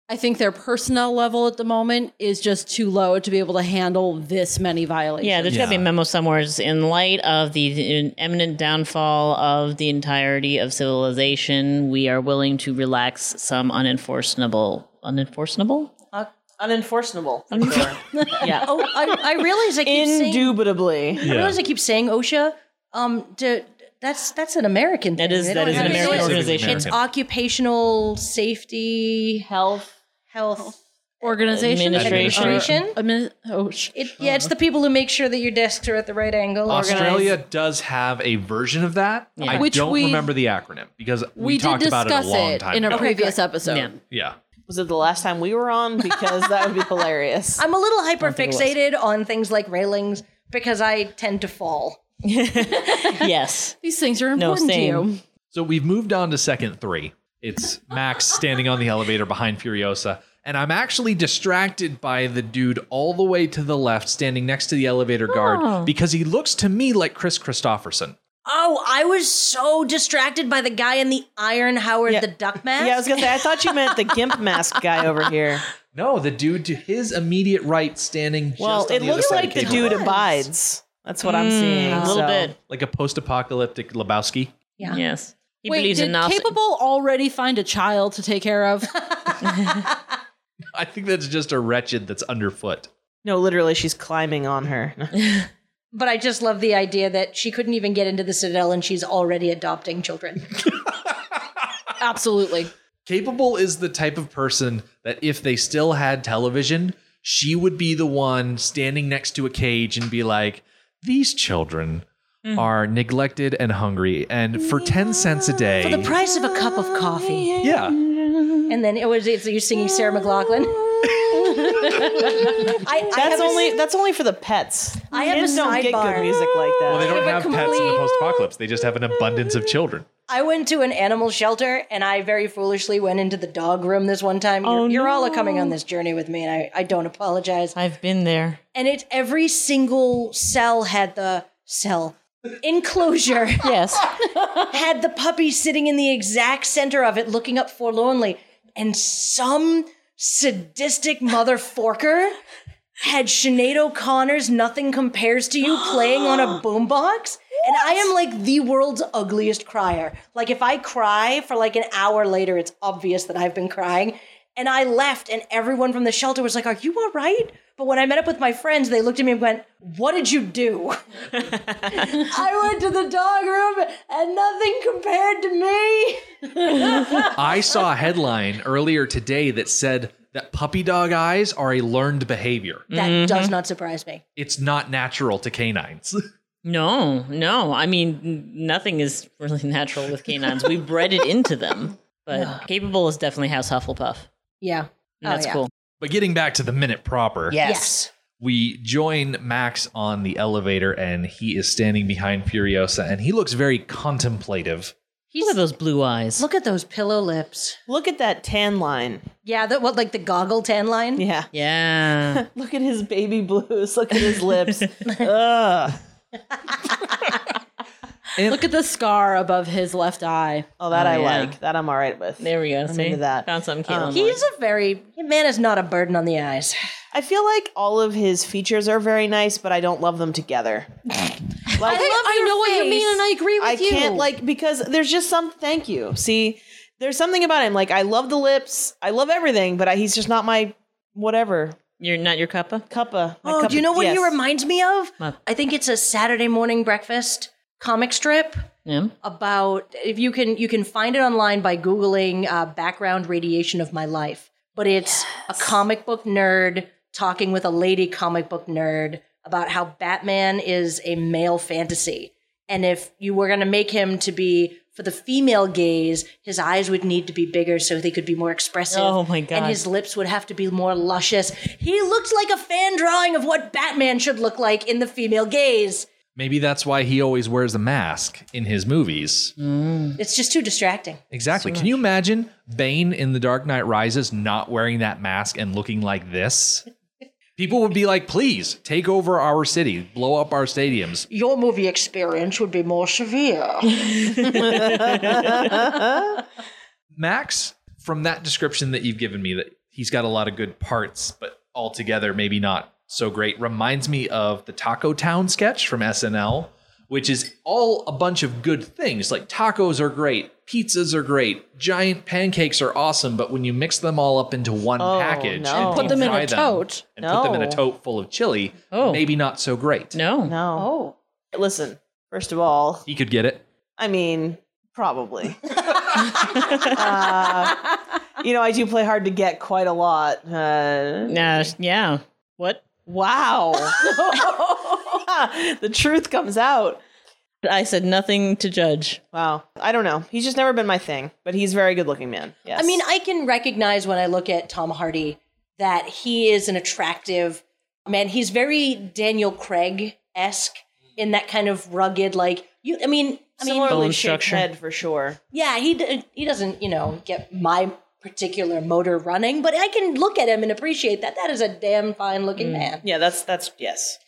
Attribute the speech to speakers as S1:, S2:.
S1: I think their personnel level at the moment is just too low to be able to handle this many violations.
S2: Yeah, there's got to be a
S3: Yeah.
S2: memo somewhere It's in light of the imminent downfall of the entirety of civilization. We are willing to relax some unenforceable, unenforceable,
S4: Uh,
S5: unenforceable.
S2: Yeah.
S4: Oh, I, I realize I keep saying
S5: Indubitably.
S4: I realize I keep saying OSHA. Um, to, that's that's an American thing.
S2: That is-
S4: They
S2: that
S4: don't
S2: is
S4: have
S2: an
S4: it.
S2: American
S4: It's-
S2: organization.
S4: It's occupational safety,
S2: Health.
S4: health,
S1: Organization.
S2: Administration.
S4: Administration?
S1: Admin- oh, sh-
S4: It, yeah, it's the people who make sure that your desks are at the right angle.
S3: Australia does have a version of that. I
S1: Which
S3: don't
S1: we-
S3: remember the acronym because we,
S1: we did
S3: talked about it a
S1: discuss
S3: long
S1: it,
S3: time
S1: in a
S3: ago.
S1: previous episode.
S2: Yeah.
S3: yeah.
S5: Was it the last time we were on? Because that would be hilarious.
S4: I'm a little hyper fixated on things like railings because I tend to fall.
S2: Yes.
S1: These things are
S2: No,
S1: important to
S2: same.
S1: you.
S3: So we've moved on to second three. It's Max standing on the elevator behind Furiosa. And I'm actually distracted by the dude all the way to the left standing next to the elevator guard
S2: Oh.
S3: because he looks to me like Chris Christopherson.
S4: Oh, I was so distracted by the guy in the Iron Howard the Duck mask.
S5: Yeah, I was gonna say. I thought you meant the gimp mask guy over here.
S3: No, the dude to his immediate right standing
S5: Well,
S3: just on
S5: it
S3: the
S5: looks
S3: other side
S5: like
S3: of
S5: the
S3: cable.
S5: dude abides. That's what I'm seeing.
S2: A little
S5: so.
S2: bit.
S3: like a post-apocalyptic Lebowski.
S4: Yeah.
S2: Yes. He
S1: Wait,
S2: believes
S1: did
S2: in nothing.
S1: capable already find a child to take care of?
S3: I think that's just a wretched that's underfoot.
S5: No, literally, she's climbing on her.
S4: But I just love the idea that she couldn't even get into the Citadel and she's already adopting children.
S1: Absolutely.
S3: Capable is the type of person that if they still had television, she would be the one standing next to a cage and be like, "These children are neglected and hungry, and for ten cents a day,
S4: The price of a cup of coffee.
S3: yeah,
S4: And then it was it's you singing Sarah McLaughlin. I, I
S5: That's
S4: have a-
S5: only that's only for the pets.
S4: I have a
S5: Kids don't get
S4: sidebar.
S5: good music like that.
S3: they don't
S4: have a
S3: have pets in the
S4: complete-
S3: post-apocalypse. They just have an abundance of children."
S4: I went to an animal shelter and I very foolishly went into the dog room this one time. You're, you're all are coming on this journey with me and I, I don't apologize.
S2: I've been there.
S4: And it's every single cell had the cell enclosure
S2: Yes.
S4: had the puppy sitting in the exact center of it looking up forlornly and some sadistic motherforker had Sinead O'Connor's Nothing Compares to You playing on a boombox. And I am like the world's ugliest crier. Like if I cry for like an hour later, it's obvious that I've been crying. And I left and everyone from the shelter was like, Are you all right? But when I met up with my friends, they looked at me and went, What did you do? I went to the dog room and nothing compared to me.
S3: I saw a headline earlier today that said that puppy dog eyes are a learned behavior.
S4: That does not surprise me.
S3: It's not natural to canines.
S2: No, no. I mean, n- nothing is really natural with canines. We bred it into them. But capable is definitely House Hufflepuff.
S4: Yeah. Oh,
S2: And that's
S4: yeah.
S2: cool.
S3: but getting back to the minute proper,
S4: Yes.
S3: we join Max on the elevator and he is standing behind Furiosa and he looks very contemplative.
S2: Look at those blue eyes.
S4: Look at those pillow lips.
S5: Look at that tan line.
S4: Yeah, that what like the goggle tan line.
S5: Yeah.
S2: Yeah.
S5: Look at his baby blues. Look at his lips. Ugh.
S1: Look at the scar above his left eye.
S5: Oh, that I
S2: yeah.
S5: like. That I'm all right with.
S2: There we go.
S5: I'm
S2: See?
S5: into that.
S2: Found something cute. online.
S4: He's a very man is not a burden on the eyes.
S5: I feel like all of his features are very nice, but I don't love them together.
S1: I, I know what you mean, and I agree with
S5: I
S1: you.
S5: can't like because there's just some. Thank you. See, there's something about him. Like I love the lips. I love everything, but I, he's just not my whatever
S2: You're not your cuppa?
S5: cuppa. my
S4: Oh,
S5: cuppa-
S4: do you know what
S5: yes.
S4: he reminds me of?
S2: What?
S4: I think it's a Saturday morning breakfast comic strip
S2: Yeah.
S4: about if you can you can find it online by googling uh, background radiation of my life. But it's a comic book nerd talking with a lady comic book nerd about how Batman is a male fantasy. And if you were going to make him to be for the female gaze, his eyes would need to be bigger so they could be more expressive.
S2: Oh my God.
S4: And his lips would have to be more luscious. He looked like a fan drawing of what Batman should look like in the female gaze.
S3: Maybe that's why he always wears a mask in his movies.
S4: It's just too distracting.
S3: Exactly. Can you imagine Bane in The Dark Knight Rises not wearing that mask and looking like this? People would be like, please take over our city, blow up our stadiums.
S4: Your movie experience would be more severe.
S3: Max, from that description that you've given me, that he's got a lot of good parts, but altogether maybe not so great, reminds me of the Taco Town sketch from SNL, which is all a bunch of good things. Like tacos are great, pizzas are great, giant pancakes are awesome, but when you mix them all up into one
S5: Oh,
S3: package
S5: no.
S3: and
S5: Put
S3: deep
S1: them in a
S3: fry
S1: tote.
S3: and put them in a
S5: No.
S3: tote full of chili,
S2: Oh.
S3: maybe not so great.
S2: No.
S5: No.
S4: Oh.
S5: Listen, first of all,
S3: He could get it.
S5: I mean, probably. uh, you know, I do play hard to get quite a lot. Uh,
S2: Nah, yeah. What?
S5: wow. the truth comes out.
S2: I said nothing to judge.
S5: Wow. I don't know. He's just never been my thing, but he's a very good looking man. Yes.
S4: I mean, I can recognize when I look at Tom Hardy that he is an attractive man. He's very Daniel Craig esque in that kind of rugged, like you. I mean, I mean,
S5: similarly
S2: Bone
S5: shaped
S2: structure.
S5: head for sure.
S4: yeah, he d- he doesn't, you know, get my particular motor running, but I can look at him and appreciate that. That is a damn fine looking man.
S5: Yeah, that's that's yes.